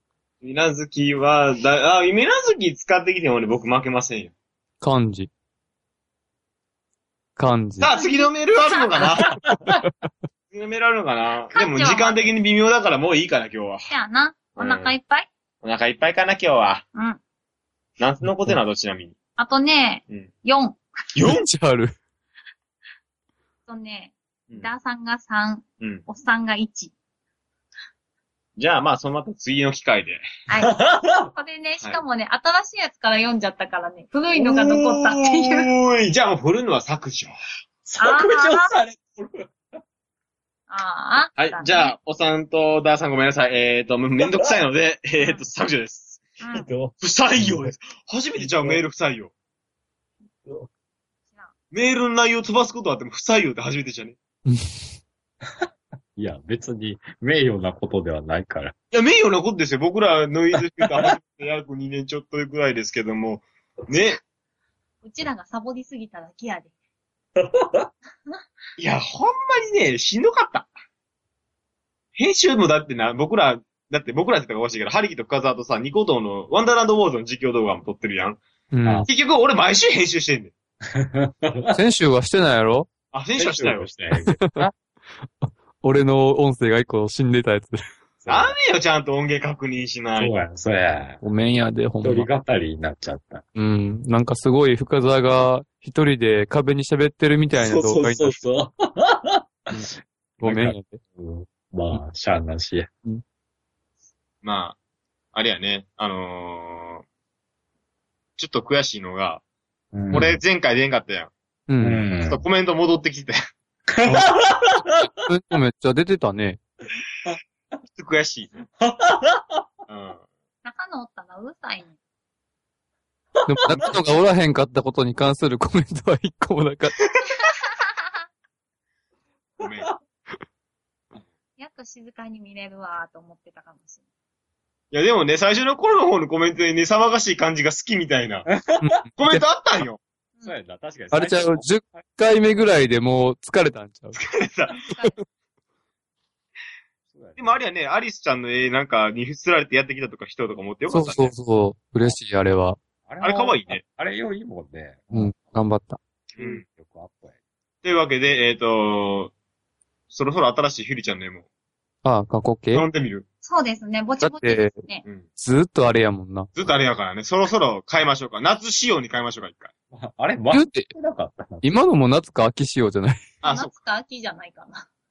みなずきは、だ、あ、みなずき使ってきてもね、僕負けませんよ。漢字。漢字。さあ、次のメールあるのかな 次のメールあるのかなでも、時間的に微妙だからもういいかな、今日は。じゃあな、お腹いっぱいお腹いっぱいかな、今日は。うん。何つ残ってんの、どちなみに。あとねうん、 4。あ4字ある。とね、うんダーさんが3、うん。おっさんが1。じゃあ、まあ、そのまた次の機会で。 はい。これね、しかもね、新しいやつから読んじゃったからね、古いのが残ったっていう。う。じゃあもう振るのは削除。削除されとる。 ああ。はい、じゃあ。あ、おさんとダーさんごめんなさい。えーと、めめんどくさいので、えーと、削除です。うん。違うど不採用です。初めてじゃあメール不採用。メールの内容飛ばすことあっても不採用って初めてじゃね。ういや、別に名誉なことではないから。いや、名誉なことですよ。僕らノイズフィルター初めて約2年ちょっとぐらいですけども。ね。うちらがサボりすぎただけやで。いや、ほんまにね、しんどかった。編集もだってな、僕ら、だって僕らって言ったらおかしいけど、ハリキと深沢とさ、ニコ動のワンダーランドウォーズの実況動画も撮ってるやん。うん。結局俺毎週編集してんねん。先週はしてないやろあ、編集はしたよ。してないけどな俺の音声が一個死んでたやつ。ダメよ、ちゃんと音源確認しなそうい。や、そうや。ごめんやで、ほん一人ま。語りになっちゃった。うん。なんかすごい深沢が一人で壁に喋ってるみたいな動画になそっうそごめんやで。う。うんまあ、しゃあなしや。まあ、あれやね、あのー、ちょっと悔しいのが、うん俺、前回出んかったやん。う。うんちょっんと。コメント戻ってきてたや ん。それとめっちゃ出てたね。ちょっと悔しい。うん。中野おったらうるさいね。でも中野がおらへんかったことに関するコメントは一個もなか った。ごめん。やっと静かに見れるわーと思ってたかもしれない。いや、でもね、最初の頃の方のコメントにね、騒がしい感じが好きみたいな、コメントあったんよ。そうやな、確かに。あれちゃう、10回目ぐらいでもう疲れたんちゃうでもあれはね、アリスちゃんの絵なんかにすられてやってきたとか人とか持ってよそかうったね。そうそう。嬉しい、あれは。ああれ可愛いね。あれよ、いいもんね。うん。頑張った。うん。よくアップや。というわけで、えっ、とそろそろ新しいヒュリちゃんの絵も、ああ、過去形読んでみるそうですね、ぼちぼちですね。うん。ずーっとあれやもんな。ずっとあれやからね、そろそろ変えましょうか。夏仕様に変えましょうか、一回。あれ、ワ言ンうて、チなかったな。今のも夏か秋仕様じゃない。あ、そう夏か。か秋じゃないかな。